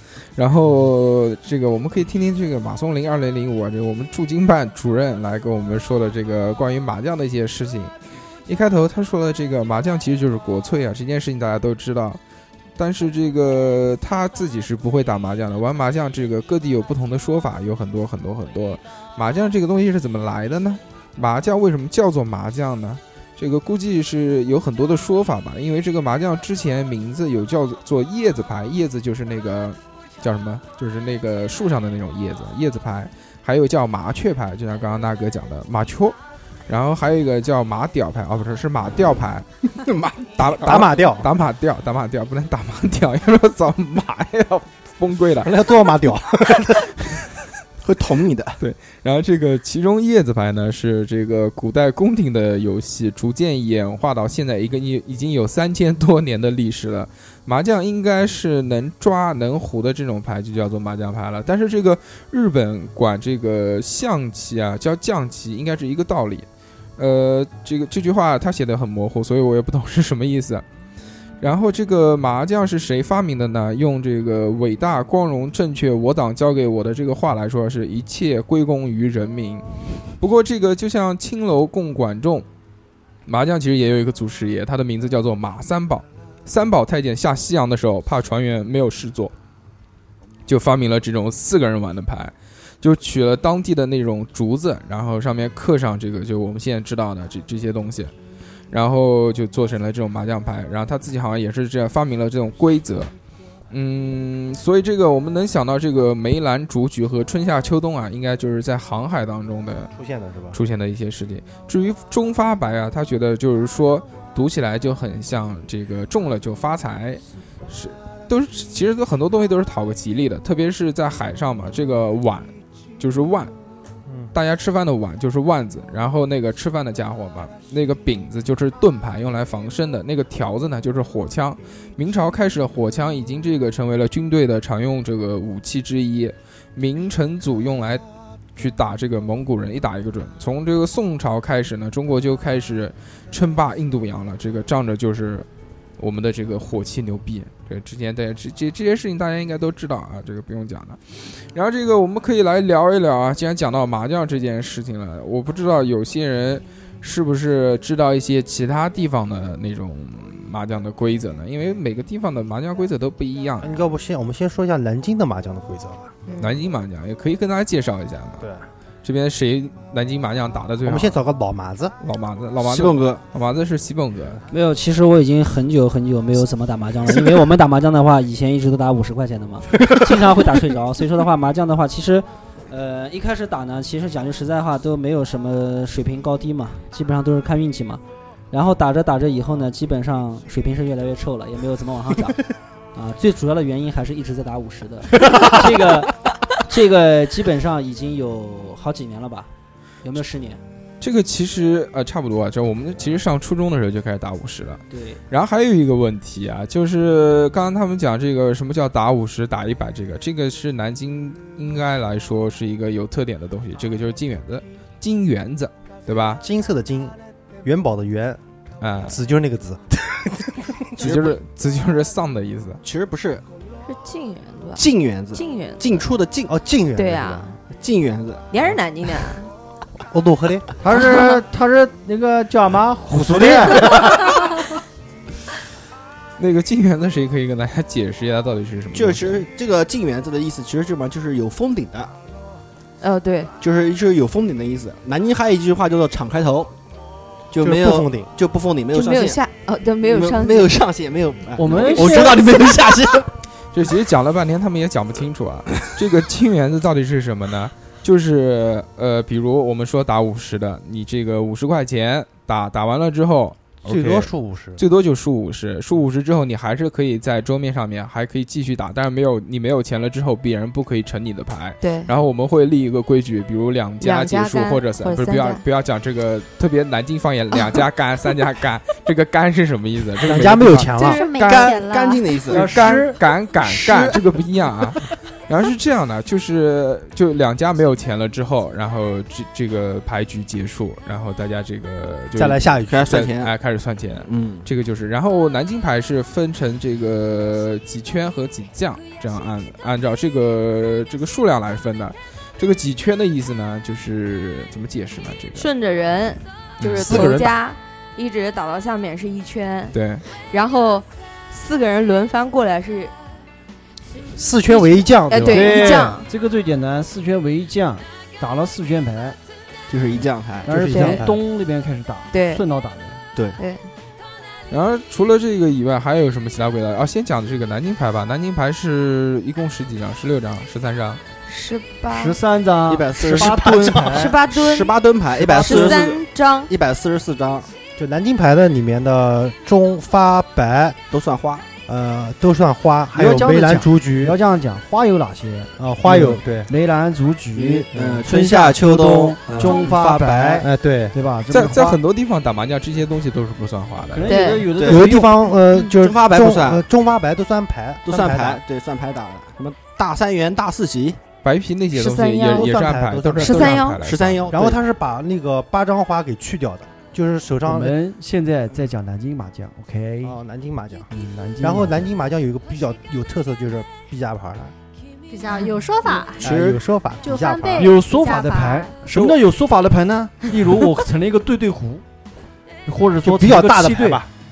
然后这个我们可以听听这个马松林二零零五啊，这个我们驻京办主任来跟我们说的这个关于麻将的一些事情。一开头他说的这个麻将其实就是国粹啊，这件事情大家都知道。但是这个他自己是不会打麻将的，玩麻将这个各地有不同的说法，有很多很多很多。麻将这个东西是怎么来的呢？麻将为什么叫做麻将呢？这个估计是有很多的说法吧，因为这个麻将之前名字有叫做叶子牌，叶子就是那个。叫什么？就是那个树上的那种叶子，叶子牌，还有叫麻雀牌，就像刚刚大哥讲的麻雀，然后还有一个叫马吊牌，哦不是，是马吊牌，马打打马吊，打马吊，打马吊，不能打马吊，要不早马要崩溃了，那多少马 吊？会捅你的。对，然后这个其中叶子牌呢，是这个古代宫廷的游戏，逐渐演化到现在一个已已经有三千多年的历史了。麻将应该是能抓能胡的这种牌，就叫做麻将牌了。但是这个日本管这个象棋啊叫将棋，应该是一个道理。呃，这个这句话他写的很模糊，所以我也不懂是什么意 思。啊然后这个麻将是谁发明的呢？用这个伟大、光荣、正确，我党交给我的这个话来说，是一切归功于人民。不过这个就像青楼供管仲，麻将其实也有一个祖师爷，他的名字叫做马三宝。三宝太监下西洋的时候，怕船员没有事做，就发明了这种四个人玩的牌，就取了当地的那种竹子，然后上面刻上这个就我们现在知道的这这些东西，然后就做成了这种麻将牌。然后他自己好像也是这样发明了这种规则，嗯，所以这个我们能想到这个梅兰竹菊和春夏秋冬啊，应该就是在航海当中的出现的是吧？出现的一些事情。至于中发白啊，他觉得就是说读起来就很像这个中了就发财，是都是其实都很多东西都是讨个吉利的，特别是在海上嘛，这个碗就是万。大家吃饭的碗就是腕子，然后那个吃饭的家伙嘛，那个饼子就是盾牌，用来防身的；那个条子呢，就是火枪。明朝开始，火枪已经这个成为了军队的常用这个武器之一。明成祖用来去打这个蒙古人，一打一个准。从这个宋朝开始呢，中国就开始称霸印度洋了。这个仗着就是我们的这个火器牛逼。这个之前大家这这这些事情大家应该都知道啊，这个不用讲了。然后这个我们可以来聊一聊啊，既然讲到麻将这件事情了，我不知道有些人是不是知道一些其他地方的那种麻将的规则呢？因为每个地方的麻将规则都不一样。你要不先我们先说一下南京的麻将的规则吧。南京麻将也可以跟大家介绍一下嘛。对，这边谁南京麻将打的最我好？们先找个老麻子，老麻子，老麻子，西贡哥，老麻子是西蹦哥。没有，其实我已经很久很久没有怎么打麻将了，因为我们打麻将的话，以前一直都打五十块钱的嘛，经常会打睡着。所以说的话，麻将的话，其实，呃，一开始打呢，其实讲句实在话，都没有什么水平高低嘛，基本上都是看运气嘛。然后打着打着以后呢，基本上水平是越来越臭了，也没有怎么往上涨。啊，最主要的原因还是一直在打五十的，这个这个基本上已经有好几年了吧？有没有十年？这个其实呃差不多啊，就我们其实上初中的时候就开始打五十了。对。然后还有一个问题啊，就是刚刚他们讲这个什么叫打五十、打一百，这个这个是南京应该来说是一个有特点的东西，这个就是金元子，金元子，对吧？金色的金，元宝的元，啊，子就是那个子，子就是子就是丧的意思。其实不是是晋元子吧？晋元子，晋元子进出的进哦，晋元对啊呀，晋元子，你还是南京的啊， 我懂喝的，他 是他是那个叫什么胡说那个金元子谁可以跟大家解释一下到底是什么？就是这个晋元子的意思，其实基本上就是有封顶的，哦呃，对，就是就是有封顶的意思。南京还有一句话叫做“敞开头”，就没有就是不封顶就不封顶，没有就上没有限，下哦，对，没没有上没有上限，没有。哎我们我是知道你没有下限，就其实讲了半天，他们也讲不清 楚啊。这个金元子到底是什么呢？就是呃，比如我们说打五十的，你这个五十块钱打打完了之后，最多 OK，输五十，最多就输五十，输五十之后你还是可以在桌面上面还可以继续打，但是没有你没有钱了之后，别人不可以乘你的牌。对然后我们会立一个规矩，比如两家两家结束干或者或三，者不是三不要家不要讲这个特别南京方言，两家干三家干，这个干是什么意思？这两个每家个没有地方钱了，就是没钱干了，干净的意思。要干湿敢敢湿干，这个不一样啊。然后是这样的，就是就两家没有钱了之后，然后这这个牌局结束，然后大家这个就再来下一局开始算钱，哎，开始算钱。嗯，这个就是，然后南京牌是分成这个几圈和几将，这样按按照这个这个数量来分的。这个几圈的意思呢，就是怎么解释呢？这个顺着人就是嗯四个头人打家一直打到下面是一圈，对，然后四个人轮番过来是，四圈为一将，哎，吧？对，一将，这个最简单，四圈为一将，打了四圈牌，就是一将牌。然后就是一从将牌东那边开始打，对顺道打的。然后除了这个以外，还有什么其他规则？啊，先讲这个南京牌吧。南京牌是一共十几张？十六张？十三张？十八十三张， 148八吨 牌，十八吨十，八吨牌，一百四十十四，三张，一百四十四张就南京牌的里面的中发白，都算花。呃，都算花，还你有要这样子梅兰讲竹菊你要这样讲，花有哪些？嗯啊，花有对，梅兰竹菊，嗯，春春夏秋冬冬，嗯中发白，哎对，对吧？在这么在花很多地方打麻将，这些东西都是不算花可的。能有的有的对对有的地方呃就是中发白不中算呃中发白都算牌，都算牌牌，对，算牌打的。什么大三元、大四喜、白皮那些东西13也幺也是按牌，都都算是牌都是按13幺牌来十三算幺。打。然后对他是把那个八张花给去掉的，就是手我上呃们现在在讲南京麻将，OK？哦南京麻将。嗯，南京麻将。然后南京麻将有一个比较有特色，就是比价牌了，比较有说法，嗯其哎实有说法，就比价翻倍牌。有说法的牌下，什么叫有说法的牌呢？例如我成了一个对对胡，或者说比较成了一个大的七牌对，吧，